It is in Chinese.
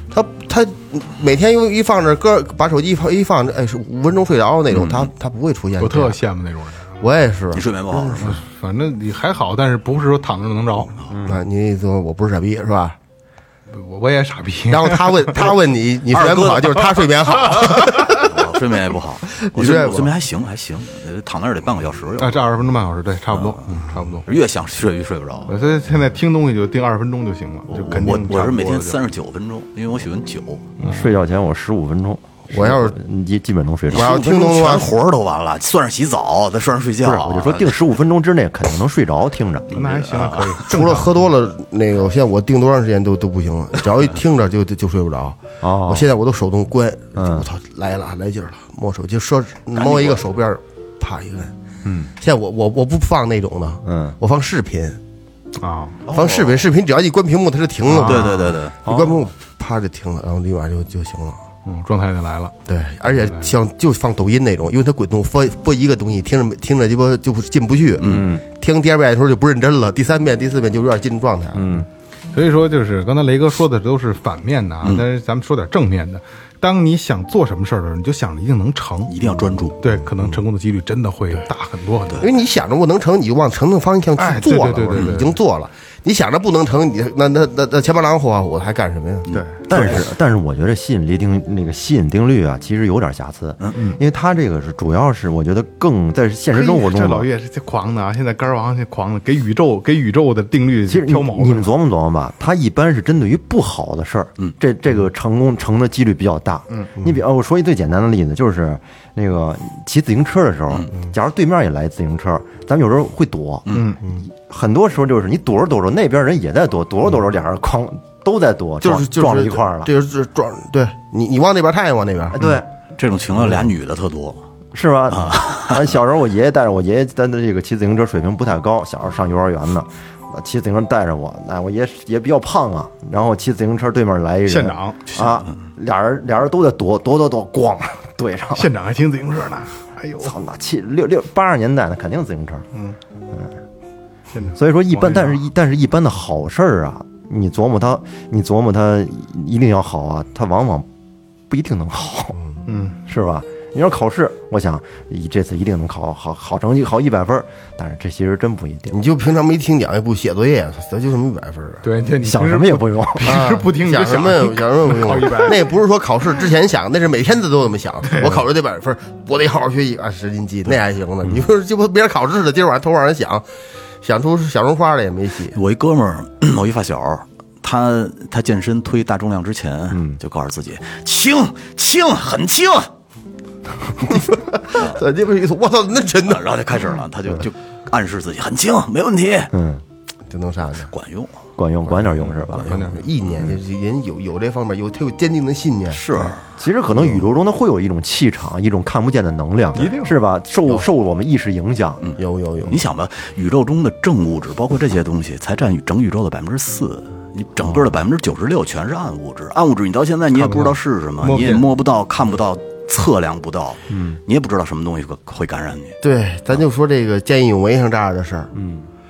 他他每天又一放着歌，把手机一放一放着，哎，是五分钟睡着的那种，他他不会出现。我特，羡慕那种人。我也是嗯你睡眠不好是吗？反正你还好，但是不是说躺着就能着？啊，你说我不是傻逼是 吧？我我也傻逼。 然后他问他问你，你睡眠不好，就是他睡眠好。我睡眠也不好。我你睡睡也我不睡好眠还行还行，呃躺那儿得半个小时 啊，有，这二十分钟半小时，对，差不多，嗯，差不多。越想睡越睡不着。我现在现在听东西就定二十分钟就行了，就我肯定我我是每天差三十九分钟，因为我喜欢酒，睡觉前我十五分钟，我要是基基本能睡着我。要听15分钟懂全了，活儿都完了，算上洗澡，再算上睡觉不是，，我就说定十五分钟之内肯定能睡着，听着。不多就那还啊行，啊可以。除了喝多了，那个我现在我定多长时间都都不行了，只要一听着就就就睡不着。哦我现在我都手动关，我操来了来劲儿了，摸手机说摸一个手边儿，啪一摁。嗯，现在我我我不放那种的，嗯，我放视频，啊，放视频，视频只要一关屏幕它就停了，哦对对对对，一关屏幕啪就停了，然后立马就就行了。嗯，状态就来了。对，而且像就放抖音那种，因为它滚动播播一个东西，听着听着鸡巴就不进不去，嗯，听第二遍的时候就不认真了，第三遍、第四遍就有点进入状态，嗯，所以说，就是刚才雷哥说的都是反面的啊，嗯但是咱们说点正面的。当你想做什么事儿的时候，你就想着一定能成，一定要专注。对，可能成功的几率真的会大很多很多因。为你想着我能成，你就往成的方向哎去对做了，对对对我对已经做了。你想着不能成，你那那那那前面狼虎啊，我还干什么呀？对，但是，但是我觉得吸引力定那个吸引定律啊，其实有点瑕疵。嗯嗯，因为它这个是主要是我觉得更在现实生活中这吧老。岳是这狂的啊！现在肝儿王这狂的，给宇宙给宇宙的定律其实你挑毛你病们。琢磨琢磨吧，它一般是针对于不好的事儿，嗯，这这个成功成的几率比较大。嗯，你比呃我说一最简单的例子，就是那个骑自行车的时候，假如对面也来自行车，咱们有时候会躲，嗯嗯，很多时候就是你躲着躲着，那边人也在躲，躲着躲着，俩人哐都在躲，就撞是就是撞到一块儿了。这就是撞，对你你往那边，他也往那边哎，，对，这种情况俩女的特多，是吧？啊， 小时候我爷爷带着我，爷爷他的这个骑自行车水平不太高，小时候上幼儿园呢，骑自行车带着我，那我爷也比较胖啊，然后骑自行车对面来一人，县长啊，俩人俩人都在躲躲躲躲，咣 怼上，县长还骑自行车呢，哎呦，操那七六六八十年代那肯定自行车，嗯县长所以说一般，往这但是一但是一般的好事儿啊，你琢磨它，你琢磨它一定要好啊，它往往不一定能好， 嗯，是吧？你要考试，我想咦这次一定能考好好成绩，考一百分儿，但是这其实真不一定。你就平常没听讲也不写作业，咱就这么一百分儿啊。对，这你想平时什么也不用， 平时不听，你就想什么呀啊 想什么不考用一百，那不是说考试之前想，那是每天都这么想。我考试得百分儿，我得好好学习啊，十斤鸡那还行呢。嗯你说鸡巴别人考试了，今儿晚上偷让人想，想出想出花来也没戏。我一哥们儿， 我一发小，他他健身推大重量之前，就告诉自己轻轻很轻， 这鸡巴一说我操，那真的然后就开始了，他就就暗示自己很轻，没问题，就能上去。管用。嗯管用管点用是吧？意念就是人有有这方面有他有坚定的信念，是，嗯啊其实可能宇宙中它会有一种气场，一种看不见的能量，一定嗯是吧？受受我们意识影响，有有有你。想吧，宇宙中的正物质，包括这些东西，才占宇整宇宙的百分之四。你整个的百分之九十六全是暗物质，暗物质你到现在你也不知道是什么，摸不你也见摸不到、看不到、测量不到，嗯，你也不知道什么东西会会感染你。对，咱就说这个见义勇为上这样的事儿，嗯，